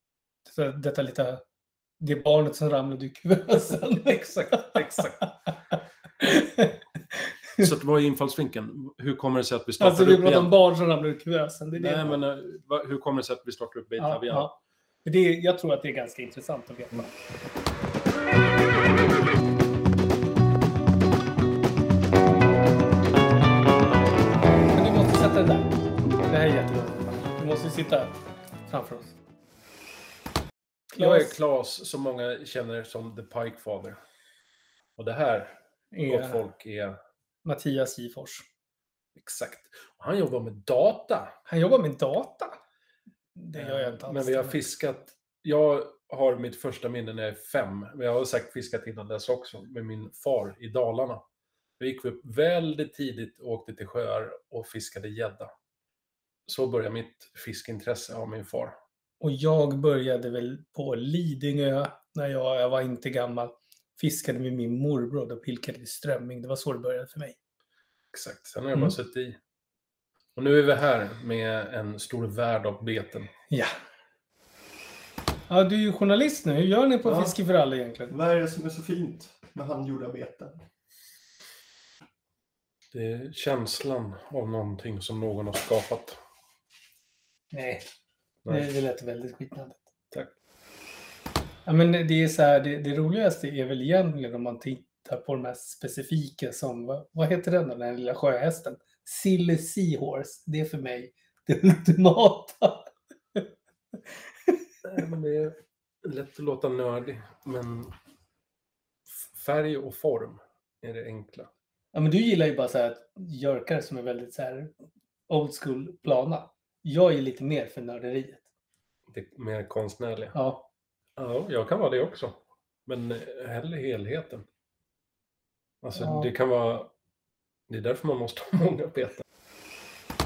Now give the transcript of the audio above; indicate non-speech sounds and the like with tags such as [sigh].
Så detta lite, det är barnet som ramlade ur [laughs] kuvösen. Exakt, [laughs] exakt. [laughs] Alltså, Så att, vad är infallsvinkeln? Hur kommer det sig att vi startar alltså vi upp pratar igen? om barn som ramlar ur kuvösen. Det är det. Nej, men eh, va- hur kommer det sig att vi Mm. startar upp Baitlove ja, igen? ja. Men Det är, jag tror att det är ganska intressant att veta. Men du måste sätta den där. Det här är jätteroligt. Du måste sitta framför oss. Jag är Claes Claes, som många känner som The Pike Father. Och det här, gott folk, är Mattias Gifors. exakt. Och han jobbar med data. Han jobbar med data. Det gör jag inte alls. Eh, Men vi har fiskat. Jag har mitt första minne när jag är fem. Men jag har säkert fiskat innan dess också med min far i Dalarna. Då gick vi upp väldigt tidigt och åkte till sjöar och fiskade gädda. Så började mitt fiskintresse av min far. Och jag började väl på Lidingö när jag, jag var inte gammal. Fiskade med min morbror och pilkade i strömming. Det var så det började för mig. Exakt. Sen har jag bara Mm. suttit i. Och nu är vi här med en stor värld av beten. Ja. Ja, du är ju journalist nu. Hur gör ni på Ja. Fiske för alla egentligen? Vad är det som är så fint med handgjorda beten? Det är känslan av någonting som någon har skapat. Nej, Nej. det, det lät väldigt skitnödigt. Tack. Ja, men det, är så här, det, det roligaste är väl egentligen om man tittar på de här specifika som, vad, vad heter den då, den här lilla sjöhästen? Silly Seahorse. Det är för mig det [laughs] ultimata. Nej, men det är lätt att låta nördig, men f- färg och form är det enkla. Ja, men du gillar ju bara så här att jörkar som är väldigt så här old school plana. Jag är lite mer för nörderiet. Det mer konstnärliga. Ja, Ja, jag kan vara det också. Men eh, hellre helheten. Alltså, Ja. det kan vara... Det är därför man måste ha många petar.